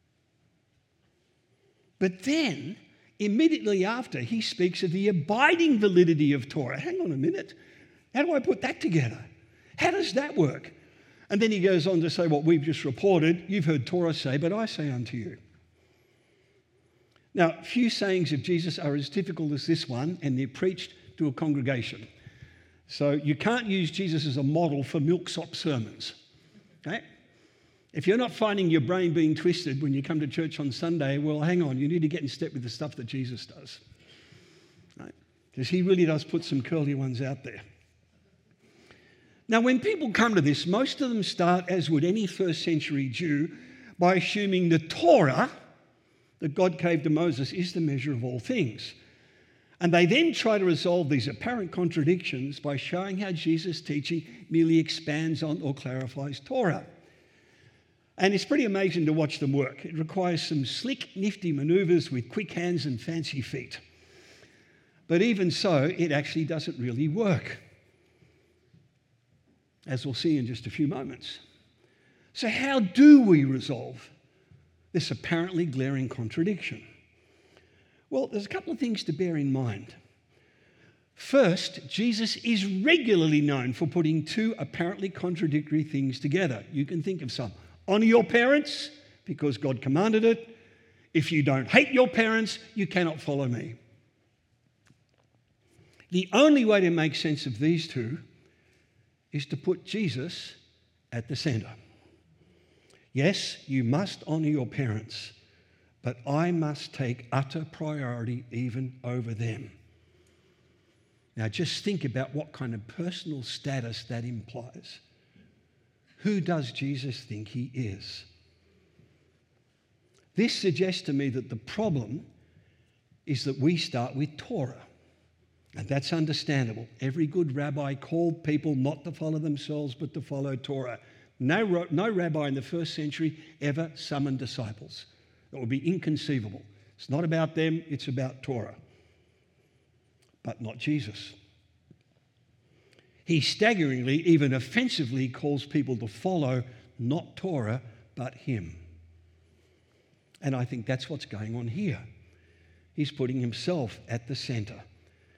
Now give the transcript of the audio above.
But then, immediately after, he speaks of the abiding validity of Torah. Hang on a minute. How do I put that together? How does that work? And then he goes on to say what we've just reported. You've heard Torah say, but I say unto you. Now, few sayings of Jesus are as difficult as this one, and they're preached to a congregation. So you can't use Jesus as a model for milksop sermons. Okay? If you're not finding your brain being twisted when you come to church on Sunday, well, hang on, you need to get in step with the stuff that Jesus does. Because he really does put some curly ones out there. Now, when people come to this, most of them start, as would any first century Jew, by assuming the Torah that God gave to Moses is the measure of all things. And they then try to resolve these apparent contradictions by showing how Jesus' teaching merely expands on or clarifies Torah. And it's pretty amazing to watch them work. It requires some slick, nifty maneuvers with quick hands and fancy feet. But even so, it actually doesn't really work, as we'll see in just a few moments. So, how do we resolve this apparently glaring contradiction? Well, there's a couple of things to bear in mind. First, Jesus is regularly known for putting two apparently contradictory things together. You can think of some. Honor your parents because God commanded it. If you don't hate your parents, you cannot follow me. The only way to make sense of these two is to put Jesus at the center. Yes, you must honor your parents, but I must take utter priority even over them. Now, just think about what kind of personal status that implies. Who does Jesus think he is? This suggests to me that the problem is that we start with Torah. And that's understandable. Every good rabbi called people not to follow themselves, but to follow Torah. No, no rabbi in the first century ever summoned disciples. That would be inconceivable. It's not about them, it's about Torah. But not Jesus. He staggeringly, even offensively, calls people to follow not Torah, but Him. And I think that's what's going on here. He's putting himself at the center.